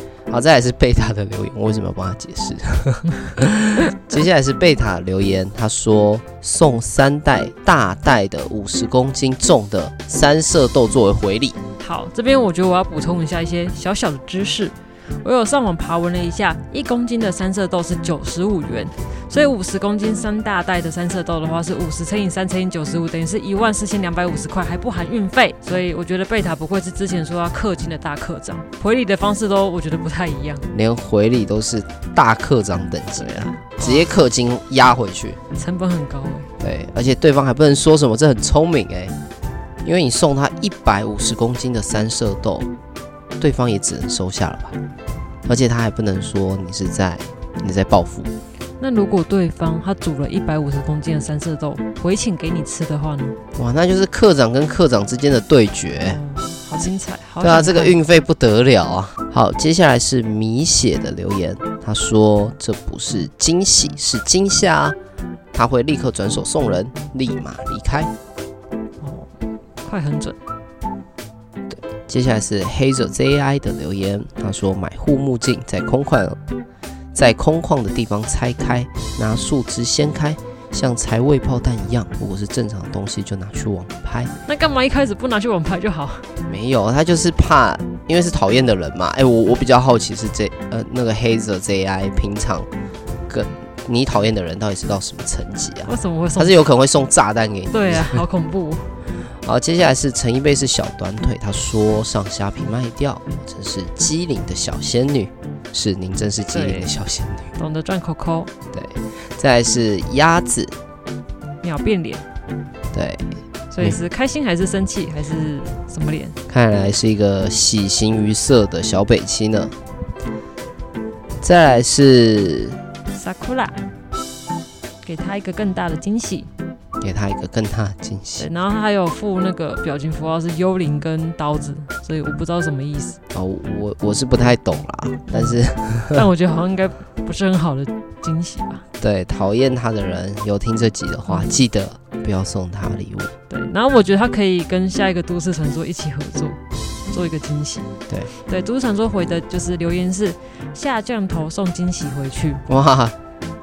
好，再来是贝塔的留言，我为什么要帮他解释？ 接下来是贝塔留言，他说送三袋大袋的五十公斤重的三色豆作为回礼。好，这边我觉得我要补充一下一些小小的知识。我有上网爬文了一下，一公斤的三色豆是九十五元，所以五十公斤三大袋的三色豆的话是五十乘以三乘以九十五，等于是一万四千两百五十块，还不含运费。所以我觉得贝塔不愧是之前说要氪金的大课长，回礼的方式都我觉得不太一样。连回礼都是大课长等级啊，直接氪金压回去。成本很高哎、对，而且对方还不能说什么，这很聪明哎、因为你送他一百五十公斤的三色豆，对方也只能收下了吧。而且他还不能说你是在你在报复，那如果对方他煮了一百五十公斤的三色豆回请给你吃的话呢？哇，那就是课长跟课长之间的对决。嗯好精彩！好对啊，想这个看运费不得了啊！好，接下来是米血的留言，他说这不是惊喜，是惊吓、啊。他会立刻转手送人，立马离开。哦，快很准。接下来是 Hazel ZI 的留言，他说买护目镜在空旷在空旷的地方拆开，拿树枝掀开，像拆未爆弹一样。如果是正常的东西，就拿去网拍。那干嘛一开始不拿去网拍就好？没有，他就是怕，因为是讨厌的人嘛。哎、我我比较好奇是这呃那个黑泽 ZI 平常跟你讨厌的人到底是到什么层级啊？为什么会送他是？有可能会送炸弹给你。对啊，好恐怖！好，接下来是陈一贝是小短腿，他说上虾皮卖掉，我真是机灵的小仙女，是您真是机灵的小仙女。懂得赚口口，对，再来是鸭子，秒变脸，对，所以是开心还是生气还是什么脸？看来是一个喜形于色的小北七呢。再来是 Sakura，给他一个更大的惊喜。给他一个更大的惊喜对，然后他还有附那个表情符号是幽灵跟刀子，所以我不知道什么 意思，哦，我我是不太懂啦，但是但我觉得好像应该不是很好的惊喜吧。对讨厌他的人有听这集的话，记得不要送他礼物。对，然后我觉得他可以跟下一个都市传说一起合作，做一个惊喜。对对，都市传说回的就是留言是下降头送惊喜回去，哇，